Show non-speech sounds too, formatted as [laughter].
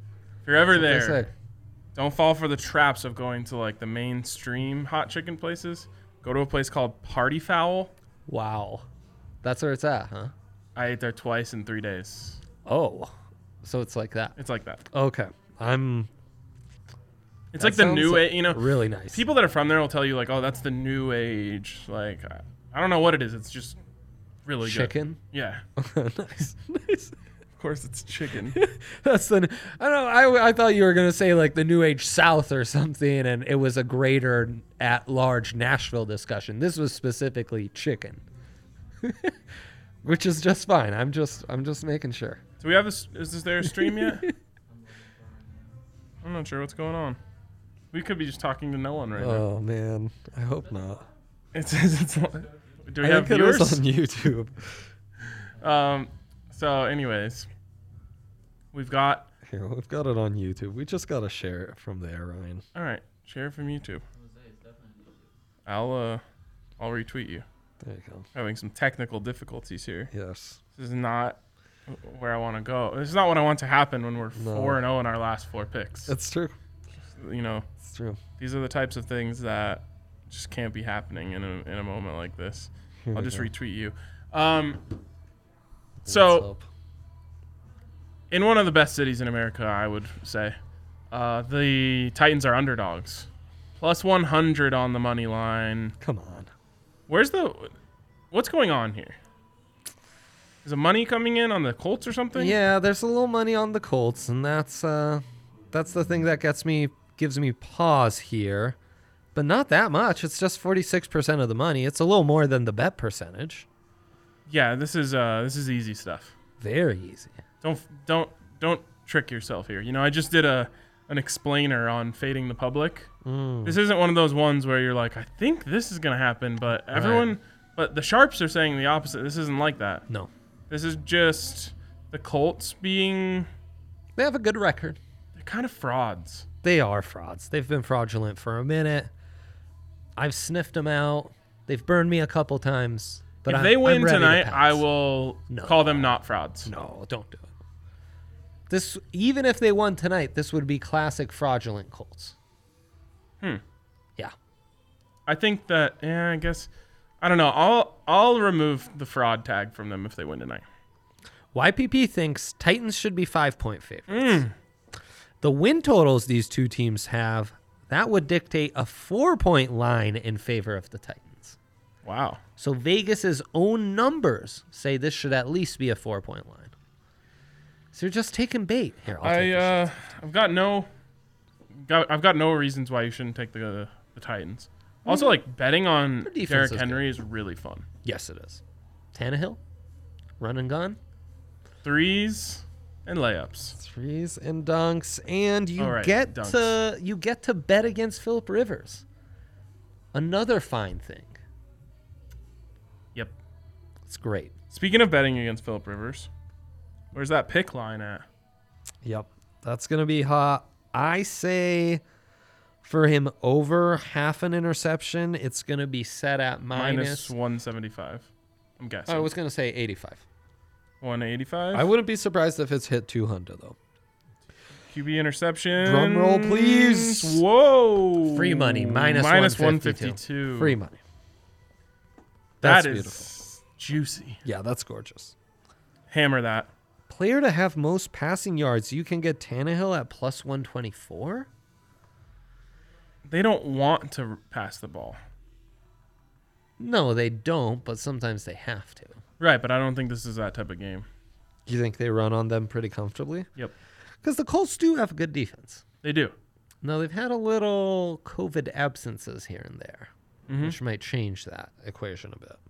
If you're ever That's what there, They say. don't fall for the traps of going to like the mainstream hot chicken places. Go to a place called Party Fowl. Wow. That's where it's at, huh? I ate there twice in three days. Oh. So it's like that. It's like that. Okay. I'm It's That like the sounds new, like- a- you know, really nice. people that are from there will tell you like, oh, that's the new age. Like, I- I don't know what it is. It's just really [laughs] chicken. good. Yeah, nice. Nice. [laughs] of course it's [laughs] chicken. That's the. I don't. I, I thought you were gonna say like the New Age South or something, and it was a greater at large Nashville discussion. This was specifically chicken, [laughs] which is just fine. I'm just. I'm just making sure. Do we have this? Is this their stream yet? [laughs] I'm not sure what's going on. We could be just talking to no one right now. Oh man, I hope not. It says it's. on- Do we I have think it was viewers? on [laughs] YouTube. Um. So, anyways, we've got. Here, we've got it on YouTube. We just gotta share it from there, Ryan. All right, share from YouTube. Jose is definitely an idiot. I'll uh, I'll retweet you. There you go. Having some technical difficulties here. Yes. This is not where I want to go. This is not what I want to happen when we're No. four and zero in our last four picks. That's true. you know, It's true. these are the types of things that just can't be happening in a in a moment like this. Here I'll we just go. retweet you. Um, Let's so hope. in one of the best cities in America, I would say, uh, the Titans are underdogs, plus 100 on the money line. Come on. Where's the, what's going on here? Is the money coming in on the Colts or something? Yeah, there's a little money on the Colts, and that's uh, that's the thing that gets me gives me pause here, but not that much. It's just 46% of the money. It's a little more than the bet percentage. Yeah. This is uh, this is easy stuff. Very easy. Don't don't don't trick yourself here. You know, I just did a an explainer on fading the public. Mm. This isn't one of those ones where you're like, I think this is gonna happen, but everyone, but the sharps are saying the opposite. This isn't like that. No, This is just the Colts being they have a good record. they're kind of frauds. They are frauds. They've been fraudulent for a minute. I've sniffed them out. They've burned me a couple times. But if I'm- they I'm win ready to tonight, pounce. I will No. call them not frauds. No, don't do it. This even if they won tonight, this would be classic fraudulent Colts. Hmm. Yeah. I think that yeah, I guess I don't know. I'll I'll remove the fraud tag from them if they win tonight. YPP thinks Titans should be five point favorites. The win totals these two teams have that would dictate a four point line in favor of the Titans. Wow. So Vegas's own numbers say this should at least be a four point line. So you're just taking bait here. I'll I take this uh, I've got no, got, I've got no reasons why you shouldn't take the the Titans. Also, like betting on defense Derrick is Henry is really fun. shit. yes, it is. Tannehill, run and gun. Threes and layups. threes and dunks and you All right, get dunks. to you get to bet against Philip Rivers. Another fine thing. Yep. It's great. Speaking of betting against Philip Rivers, where's that pick line at? Yep. That's going to be hot. I say for him over half an interception, it's going to be set at Minus minus, one seventy five. I'm guessing I was going to say 85. one eighty I five. wouldn't be surprised if it's hit 200 though. QB interception. Drum roll, please. Whoa. Free money, minus minus one fifty 152. two. Free money. That's juicy. Yeah, that's gorgeous. Hammer that. Player to have most passing yards, you can get Tannehill at plus 124? They don't want to r- pass the ball. No, they don't, but sometimes they have to. Right, but I don't think this is that type of game. You think they run on them pretty comfortably? Yep. Because the Colts do have a good defense. They do. Now, they've had a little COVID absences here and there, which might change that equation a bit.